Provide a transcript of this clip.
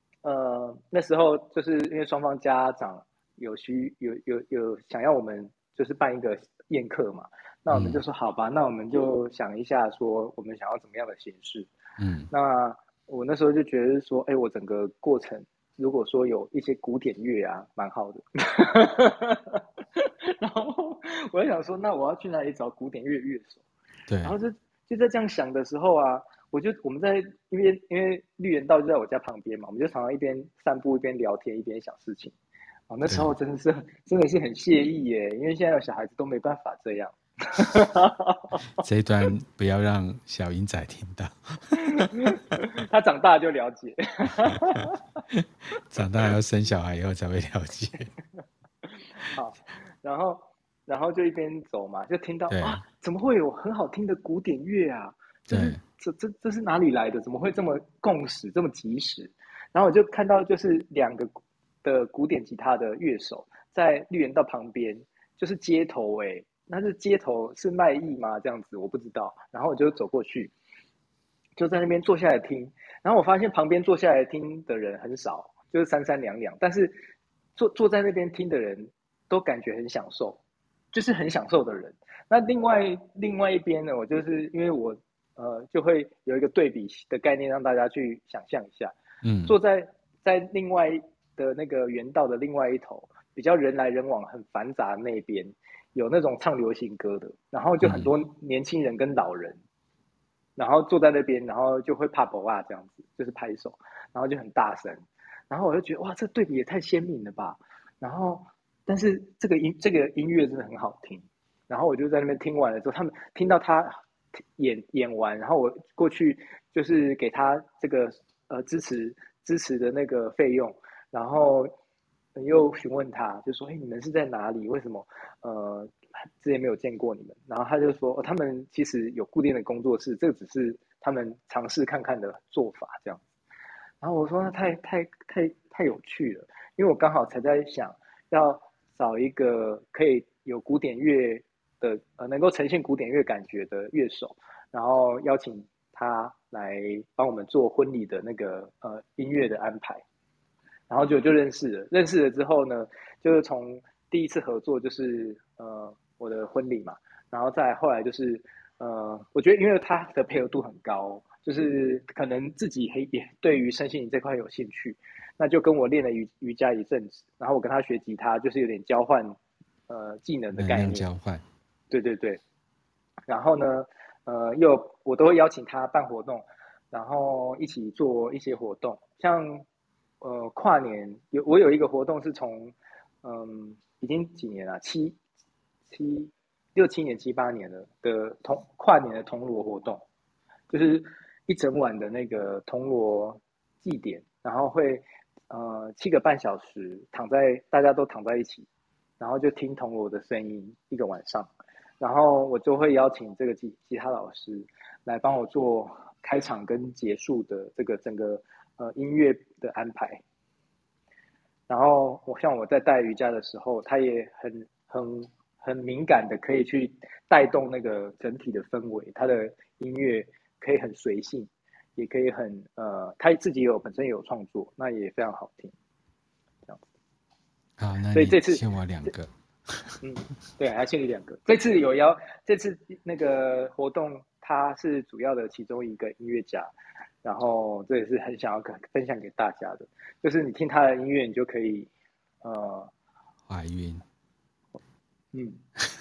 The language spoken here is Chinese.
呃那时候就是因为双方家长有需有有有想要我们就是办一个宴客嘛，那我们就说好吧，嗯、那我们就想一下说我们想要怎么样的形式。嗯，那我那时候就觉得说，哎，我整个过程。如果说有一些古典乐啊，蛮好的。然后我就想说，那我要去哪里找古典乐乐手？对。然后就就在这样想的时候啊，我就我们在因为因为绿园道就在我家旁边嘛，我们就常常一边散步一边聊天一边想事情。啊，那时候真的是真的是很惬意耶，因为现在有小孩子都没办法这样。这一段不要让小英仔听到，他长大就了解，长大要生小孩以后才会了解。好，然后然后就一边走嘛，就听到啊，怎么会有很好听的古典乐啊？对，这这这是哪里来的？怎么会这么共识这么及时？然后我就看到就是两个的古典吉他的乐手在绿园道旁边，就是街头哎、那是街头是卖艺吗？这样子我不知道。然后我就走过去，就在那边坐下来听。然后我发现旁边坐下来听的人很少，就是三三两两。但是坐坐在那边听的人都感觉很享受，就是很享受的人。那另外另外一边呢，我就是因为我呃就会有一个对比的概念，让大家去想象一下。嗯，坐在在另外的那个原道的另外一头，比较人来人往、很繁杂的那边，有那种唱流行歌的，然后就很多年轻人跟老人，嗯、然后坐在那边，然后就会怕不啊这样子，就是拍手，然后就很大声，然后我就觉得哇，这对比也太鲜明了吧，然后但是这个音这个音乐真的很好听，然后我就在那边听完了之后，他们听到他演演完，然后我过去就是给他这个呃支持支持的那个费用。然后又询问他，就说：“哎，你们是在哪里？为什么呃之前没有见过你们？”然后他就说：“哦，他们其实有固定的工作室，这个只是他们尝试看看的做法，这样子。”然后我说：“那太太太太有趣了，因为我刚好才在想要找一个可以有古典乐的呃，能够呈现古典乐感觉的乐手，然后邀请他来帮我们做婚礼的那个呃音乐的安排。”然后就就认识了，认识了之后呢，就是从第一次合作就是呃我的婚礼嘛，然后再后来就是呃我觉得因为他的配合度很高，就是可能自己也也对于身心灵这块有兴趣，那就跟我练了瑜瑜伽一阵子，然后我跟他学吉他，就是有点交换呃技能的概念，交换，对对对，然后呢呃又我都会邀请他办活动，然后一起做一些活动，像。呃，跨年有我有一个活动是从，嗯，已经几年了，七七六七年七八年了的铜跨年的铜锣活动，就是一整晚的那个铜锣祭典，然后会呃七个半小时躺在大家都躺在一起，然后就听铜锣的声音一个晚上，然后我就会邀请这个吉吉他老师来帮我做开场跟结束的这个整个。呃，音乐的安排，然后我像我在带瑜伽的时候，他也很很很敏感的，可以去带动那个整体的氛围。他的音乐可以很随性，也可以很呃，他自己有本身也有创作，那也非常好听。这样子。好，那所以这次欠我两个。嗯，对，还欠你两个。这次有邀，这次那个活动他是主要的其中一个音乐家。然后这也是很想要分享给大家的，就是你听他的音乐，你就可以呃怀孕。嗯，